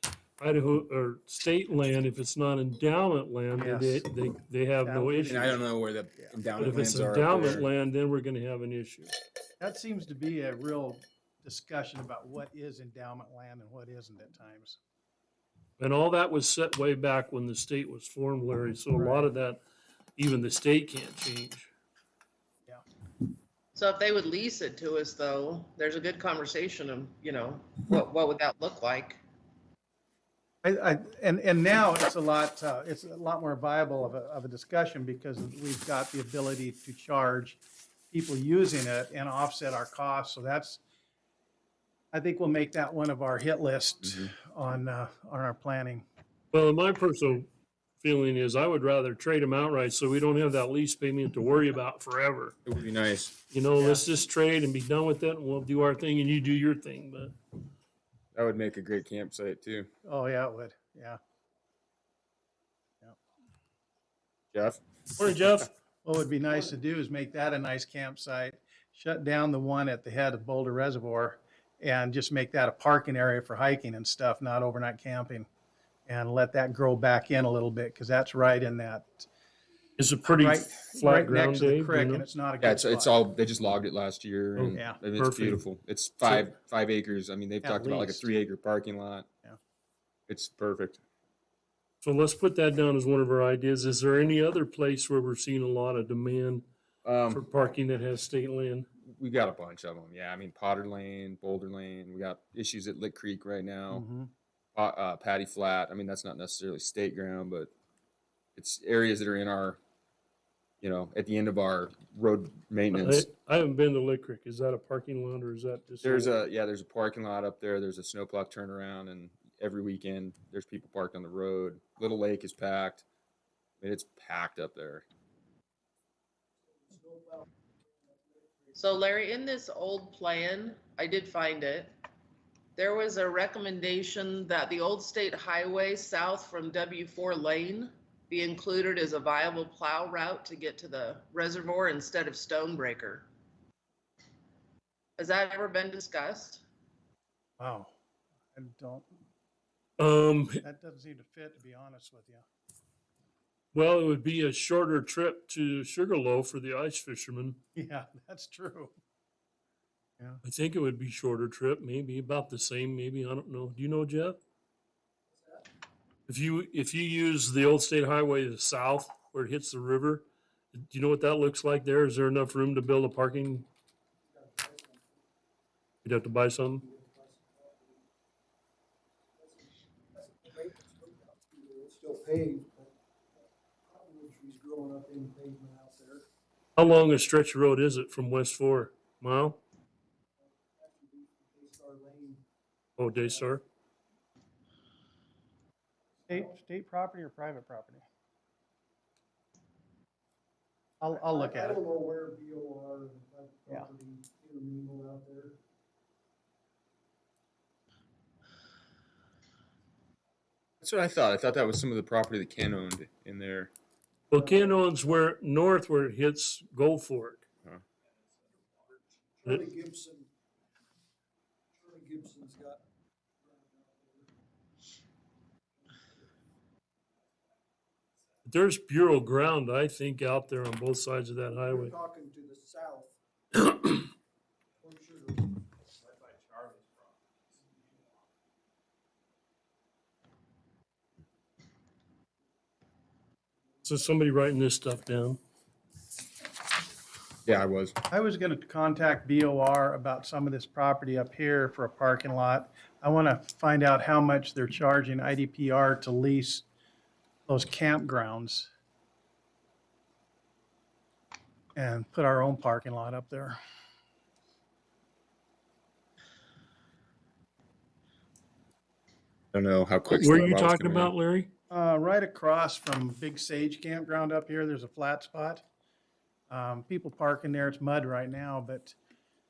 Idaho or state land, if it's not endowment land, then they, Yes. they, they have no Endowment. issue. And I don't know where the Yeah. But endowment if it's lands are. up endowment there. land, then we're gonna have an issue. that seems to be a real discussion about what is endowment land and what isn't at times. And all that was set way back when the state was formed, Larry, so a lot of that, even the state can't change. So if they would lease it to us though, there's a good conversation of, you know, what, what would that look like? I, I, and, and now it's a lot, uh, it's a lot more viable of a, of a discussion because we've got the ability to charge people using it and offset our costs. So that's, I think we'll make that one of our hit list Mhm. on, uh, on our planning. Well, my personal feeling is I would rather trade them outright so we don't have that lease payment to worry about forever. It would be nice. You know, let's just trade and be done with it and we'll do our thing and you do your thing, but. That would make a great campsite too. Oh, yeah, it would. Yeah. Jeff? Morning, Jeff. What would be nice to do is make that a nice campsite, shut down the one at the head of Boulder Reservoir and just make that a parking area for hiking and stuff, not overnight camping. And let that grow back in a little bit because that's right in that, It's a pretty right, flat right ground next to day. the you creek know? and it's not a Yeah, good it's, it's spot. all, they just logged it last year Oh, and yeah. and it's Perfect. beautiful. It's five, five acres. I mean, they've At talked about like a least. three acre parking lot. Yeah. It's perfect. So let's put that down as one of our ideas. Is there any other place where we're seeing a lot of demand for Um, parking that has state land? we've got a bunch of them. Yeah, I mean Potter Lane, Boulder Lane. We got issues at Lick Creek right Mm-hmm. now. Mhm. Pa- Uh, Patty Flat. I mean, that's not necessarily state ground, but it's areas that are in our, you know, at the end of our road I, maintenance. I haven't been to Lick Creek. Is that a parking lot or is that just? There's a yeah, there's a parking lot up there. There's a snowplow turnaround, and every weekend there's people parked on the road. Little Lake is packed. I mean, it's packed up there. So Larry, in this old plan, I did find it. There was a recommendation that the old state highway south from W four lane be included as a viable plow route to get to the reservoir instead of Stonebreaker. Has that ever been discussed? Wow. I don't, Um, that doesn't seem to fit, to be honest with you. well, it would be a shorter trip to Sugarloaf for the ice fishermen. Yeah, that's true. I think it would be shorter trip, maybe about the same, maybe, I don't know. Do you know, Jeff? If you, if you use the old state highway to the south where it hits the river, do you know what that looks like there? Is there enough room to build a parking? You'd have to buy some? It's still paved, but cottonwood trees growing up in pavement out there. How long a stretch of road is it from West Four? Mile? After we, they start laying Oh, Daystar? State, state property or private property? I'll, I'll look I- at I it. don't know where BOR, and private Yeah. property intermingle out there. That's what I thought. I thought that was some of the property that Ken owned in there. Well, Canyon's where, north where it hits Gold Fork. It- Charlie Gibson, Charlie Gibson's got. There's bureau ground, I think, out there on both sides of that We're highway. talking to the south. Or should we- So somebody writing this stuff down. Yeah, I was. I was gonna contact BOR about some of this property up here for a parking lot. I wanna find out how much they're charging IDPR to lease those campgrounds. And put our own parking lot up there. I don't know how quick. Where are Steve you Bob's talking coming in. about, Larry? Uh, right across from Big Sage Campground up here, there's a flat spot. Um, people park in there, it's mud right now, but